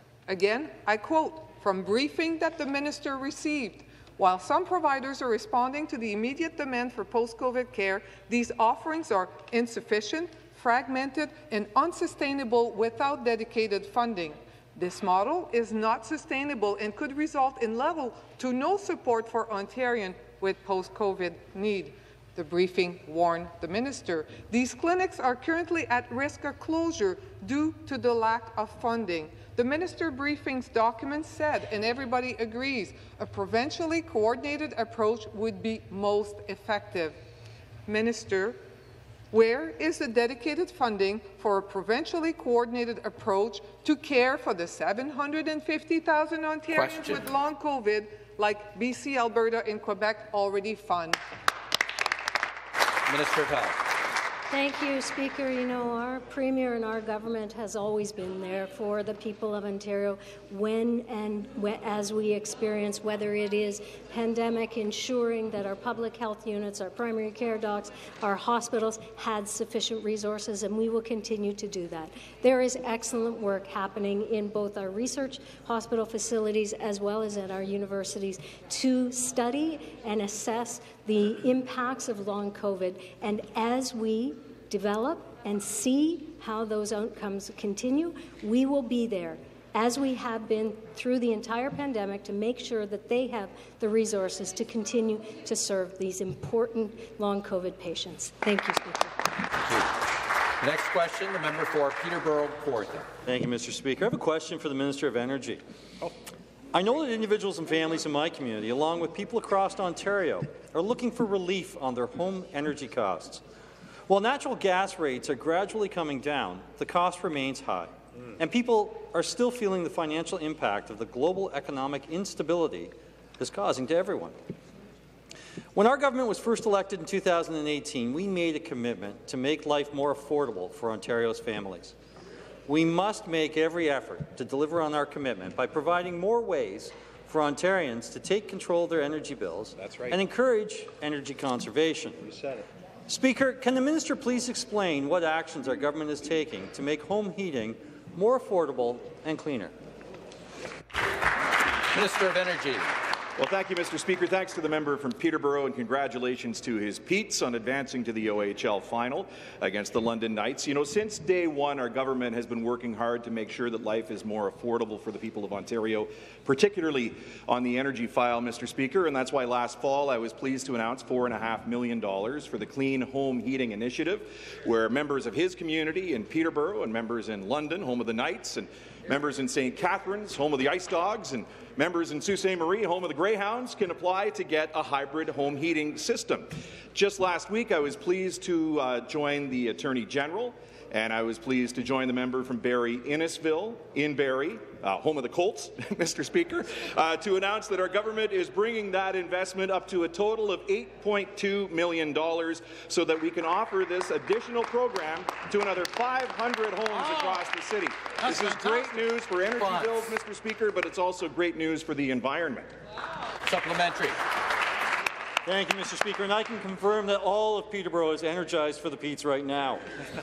Again, I quote from briefing that the minister received. While some providers are responding to the immediate demand for post-COVID care, these offerings are insufficient, fragmented, and unsustainable without dedicated funding. This model is not sustainable and could result in level to no support for Ontarian with post-COVID need. The briefing warned the minister. These clinics are currently at risk of closure due to the lack of funding. The minister briefing's document said, and everybody agrees, a provincially coordinated approach would be most effective. Minister, where is the dedicated funding for a provincially coordinated approach to care for the 750,000 Ontarians Question. with long COVID like BC, Alberta, and Quebec already fund? Minister of Health. Thank you, Speaker. You know, our Premier and our government has always been there for the people of Ontario when and wh as we experience, whether it is pandemic, ensuring that our public health units, our primary care docs, our hospitals had sufficient resources, and we will continue to do that. There is excellent work happening in both our research hospital facilities as well as at our universities to study and assess the impacts of long COVID. And as we develop and see how those outcomes continue, we will be there as we have been through the entire pandemic to make sure that they have the resources to continue to serve these important long COVID patients. Thank you, Speaker. The next question, the member for Peterborough Kawartha. Thank you, Mr. Speaker. I have a question for the Minister of Energy. Oh. I know that individuals and families in my community, along with people across Ontario, are looking for relief on their home energy costs. While natural gas rates are gradually coming down, the cost remains high, and people are still feeling the financial impact of the global economic instability is causing to everyone. When our government was first elected in 2018, we made a commitment to make life more affordable for Ontario's families. We must make every effort to deliver on our commitment by providing more ways for Ontarians to take control of their energy bills right. and encourage energy conservation. Speaker, can the minister please explain what actions our government is taking to make home heating more affordable and cleaner? Minister of Energy. Well, thank you, Mr. Speaker. Thanks to the member from Peterborough, and congratulations to his Petes on advancing to the OHL final against the London Knights. You know, since day one, our government has been working hard to make sure that life is more affordable for the people of Ontario, particularly on the energy file, Mr. Speaker. And that's why last fall I was pleased to announce $4.5 million for the Clean Home Heating Initiative, where members of his community in Peterborough and members in London, home of the Knights, and members in St. Catharines, home of the Ice Dogs, and members in Sault Ste. Marie, home of the Greyhounds, can apply to get a hybrid home heating system. Just last week, I was pleased to uh, join the Attorney General and I was pleased to join the member from Barrie Innisfil in Barrie, uh, home of the Colts, Mr. Speaker, uh, to announce that our government is bringing that investment up to a total of $8.2 million so that we can offer this additional program to another 500 homes Oh, across the city. This is fantastic. great news for energy Fun. bills, Mr. Speaker, but it's also great news for the environment. Supplementary. Thank you, Mr. Speaker, and I can confirm that all of Peterborough is energized for the Petes right now.